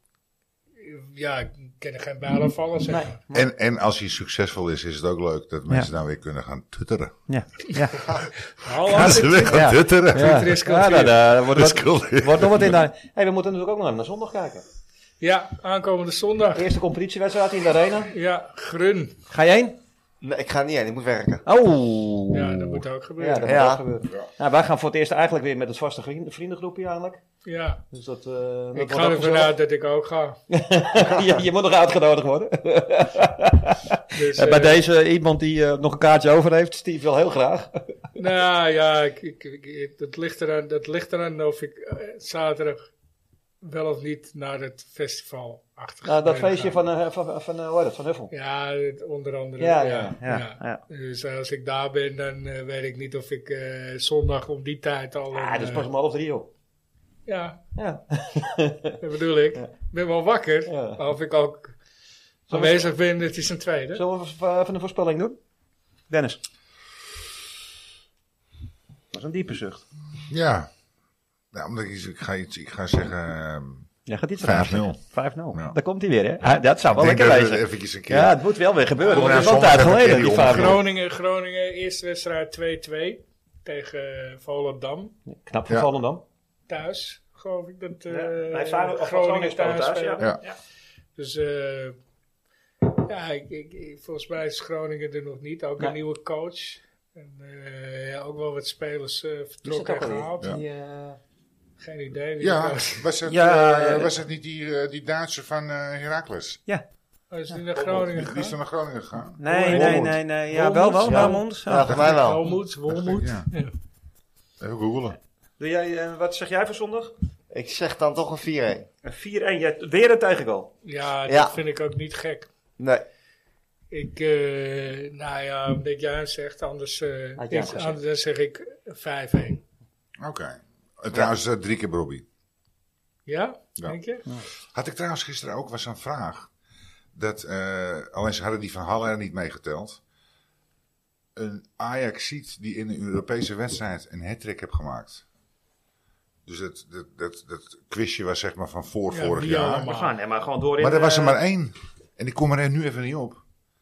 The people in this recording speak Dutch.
ja, ik ken er geen bij aan vallen. Zeg maar. En, en als hij succesvol is, is het ook leuk dat mensen dan weer kunnen gaan tutteren. Ja, ja. Hallo, Gaan ze weer gaan Ja. tutteren? ja. er is ja, nou, daar, daar wordt, Dat wat- is cool. wordt nog wat in. daar. Hey, we moeten natuurlijk ook nog naar zondag kijken. Ja, aankomende zondag. Eerste competitiewedstrijd in de arena. Ja, Grun. Ga je heen? Nee, ik ga niet heen, ik moet werken. Oh. Ja, dat moet ook Ja, dat gebeuren. moet Ja. ook gebeuren. Nou, wij gaan voor het eerst eigenlijk weer met het vaste vrienden- vriendengroepje eigenlijk. Ja. Dus dat, eh, dat Ik wordt ga ook ervan gezellig. uit dat ik ook ga. je, je moet nog uitgenodigd worden. Dus, En Eh, bij eh, deze iemand die eh, nog een kaartje over heeft, Steve wil heel graag. Nou ja, ik, ik, ik- dat, ligt eraan, dat ligt eraan of ik eh, zaterdag wel of niet naar het festival achter. Nou, dat feestje van, eh, van, van, eh, hoe heet dat, van Huffel. Ja, het- onder andere. Ja, Ja, ja, ja, ja. ja. Dus als ik daar ben, dan eh, weet ik niet of ik eh, zondag om die tijd al. Ah, een, dat is eh, pas om half drie, joh. ja, Ja. dat bedoel ik. Ik ben wel wakker, Ja. maar of ik ook Zullen we- aanwezig ben, het is een tweede. Zullen we v- even een voorspelling doen? Dennis. Dat is een diepe zucht. Ja. Nou, omdat ik, ik, ga, iets, ik ga zeggen ehm, Ja, gaat iets 5-0. 5-0. Ja. Daar komt hij weer, hè? Ah, dat zou wel Ik denk lekker dat we wezen. eventjes een keer... Ja, het moet wel weer gebeuren. Kom want Het is maar, al een tijd sommige geleden, kennen die die 5 Groningen, Groningen, eerste wedstrijd 2-2 tegen eh, Volendam. Knap van Ja. Volendam. thuis, geloof ik. Dat, eh bij Feyenoord- of Groningen speelt thuis, spelen. ja. Dus eh, ja, ik, ik, ik- volgens mij is Groningen er nog niet. Ook Nee. een nieuwe coach. En, eh, ja, ook wel wat spelers eh, Is dat vertrokken en ook alweer? gehaald. Ja. Die, eh, Geen idee. wie Ja, dat is. was het, Ja, ja, ja. eh, was het niet die, eh, die Duitse van eh Heracles? Oh, is die naar Groningen Die gegaan? is dan naar Groningen gegaan. Nee, Wolmond. nee, nee, nee. Ja, Wolmond, wel, wel, ja. Ramond. Ja, voor mij wel. Wolmoed, Wolmoed. Ja. Ja. Even googelen. Doe jij, eh, wat zeg jij voor zondag? Ik zeg dan toch een 4-1. Een 4-1. Jij- Weer een tegengoal. Ja, Ja. dat vind ik ook niet gek. Nee, Ik, eh, nou ja, omdat jij het zegt, anders, eh, Had jij ik, gezegd. anders zeg ik 5-1. Oké. Eh, Trouwens, eh, drie keer Bobby. Ja? Ja. Denk je? Had ik trouwens gisteren ook was een vraag. Dat, eh, alleen ze hadden die van Haller niet meegeteld. Een Ajaxiet die in een Europese wedstrijd een hat-trick heeft gemaakt. Dus dat, dat, dat, dat quizje was zeg maar van voor Ja, vorig die jaar. allemaal. We gaan nee, maar gewoon door in... Maar er was er eh, maar één. En ik kom er nu even niet op.